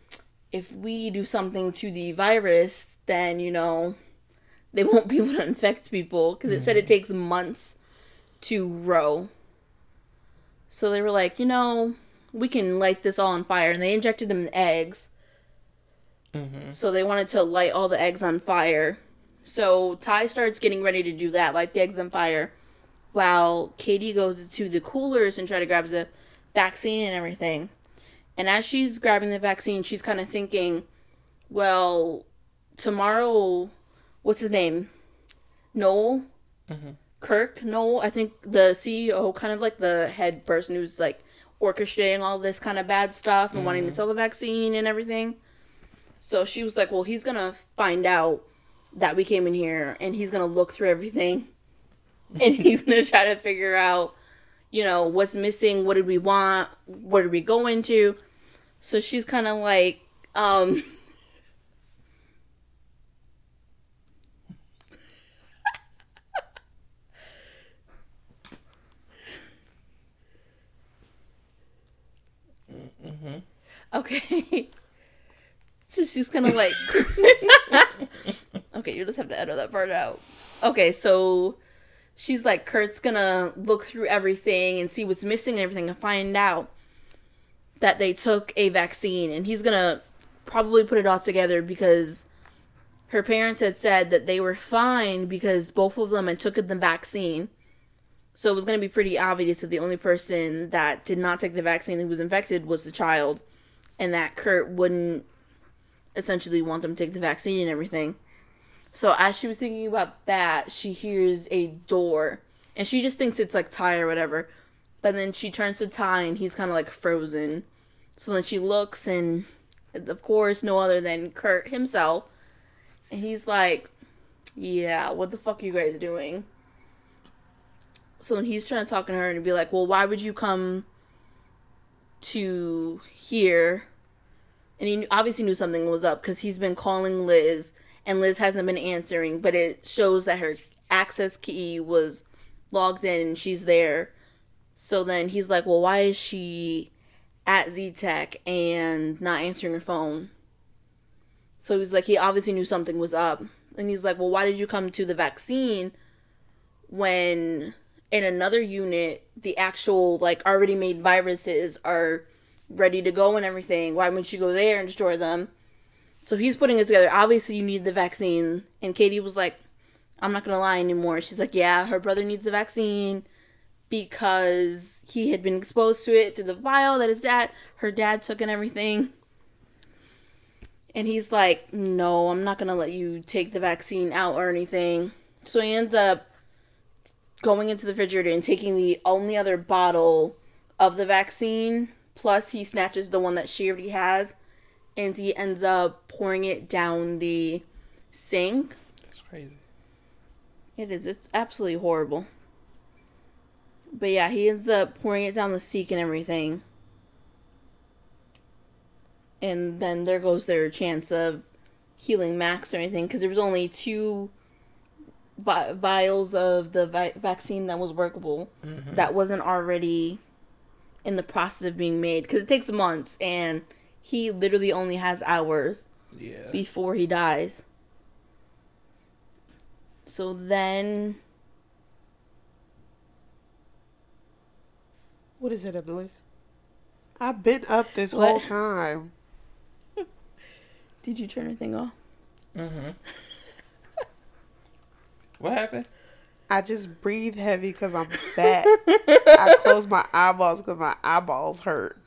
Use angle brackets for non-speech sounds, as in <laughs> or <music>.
if we do something to the virus, then you know they won't be <laughs> able to infect people because it said it mm. takes months to grow. So they were like, you know, we can light this all on fire, and they injected them in eggs. Mm-hmm. So they wanted to light all the eggs on fire. So Ty starts getting ready to do that, light the eggs on fire, while Katie goes to the coolers and try to grab the vaccine and everything. And as she's grabbing the vaccine, she's kind of thinking, well, tomorrow, what's his name? Noel? Kirk Noel, I think the CEO, kind of like the head person who's like orchestrating all this kind of bad stuff and wanting to sell the vaccine and everything. So she was like, well, he's going to find out that we came in here and he's going to look through everything <laughs> and he's going to try to figure out, you know, what's missing, what did we want, where did we go into. So she's kind of like, um, <laughs> okay. <laughs> So she's kind of like, <laughs> okay, you just have to edit that part out. Okay, so she's like, Kurt's gonna look through everything and see what's missing and everything and find out that they took a vaccine and he's gonna probably put it all together because her parents had said that they were fine because both of them had taken the vaccine. So it was to be pretty obvious that the only person that did not take the vaccine who was infected was the child, and that Kurt wouldn't essentially want them to take the vaccine and everything. So as she was thinking about that, she hears a door, and she just thinks it's like Ty or whatever. But then she turns to Ty, and he's kind of like frozen. So then she looks, and of course, no other than Kurt himself. And he's like, Yeah, what the fuck are you guys doing? So then he's trying to talk to her and be like, Well, why would you come to here? And he obviously knew something was up because he's been calling Liz and Liz hasn't been answering, but it shows that her access key was logged in and she's there. So then he's like, Well, why is she at Z Tech and not answering her phone? So he's like, he obviously knew something was up. And he's like, well, why did you come to the vaccine when in another unit, the actual, like, already made viruses are ready to go and everything? Why wouldn't you go there and destroy them? So he's putting it together. Obviously, you need the vaccine. And Katie was like, I'm not going to lie anymore. She's like, yeah, her brother needs the vaccine because he had been exposed to it through the vial that his dad, her dad took and everything. And he's like, no, I'm not going to let you take the vaccine out or anything. So he ends up going into the refrigerator and taking the only other bottle of the vaccine. Plus, he snatches the one that she already has. And he ends up pouring it down the sink. It's crazy. It is. It's absolutely horrible. But yeah, he ends up pouring it down the sink and everything. And then there goes their chance of healing Max or anything because there was only two vi- vials of the vi- vaccine that was workable mm-hmm. that wasn't already in the process of being made because it takes months and he literally only has hours. Yeah. before he dies. So then, What is it, a noise? I've been up this What? whole time. did you turn anything off? Mm-hmm. <laughs> what happened? I just breathe heavy because I'm fat. I <laughs> close my eyeballs because my eyeballs hurt.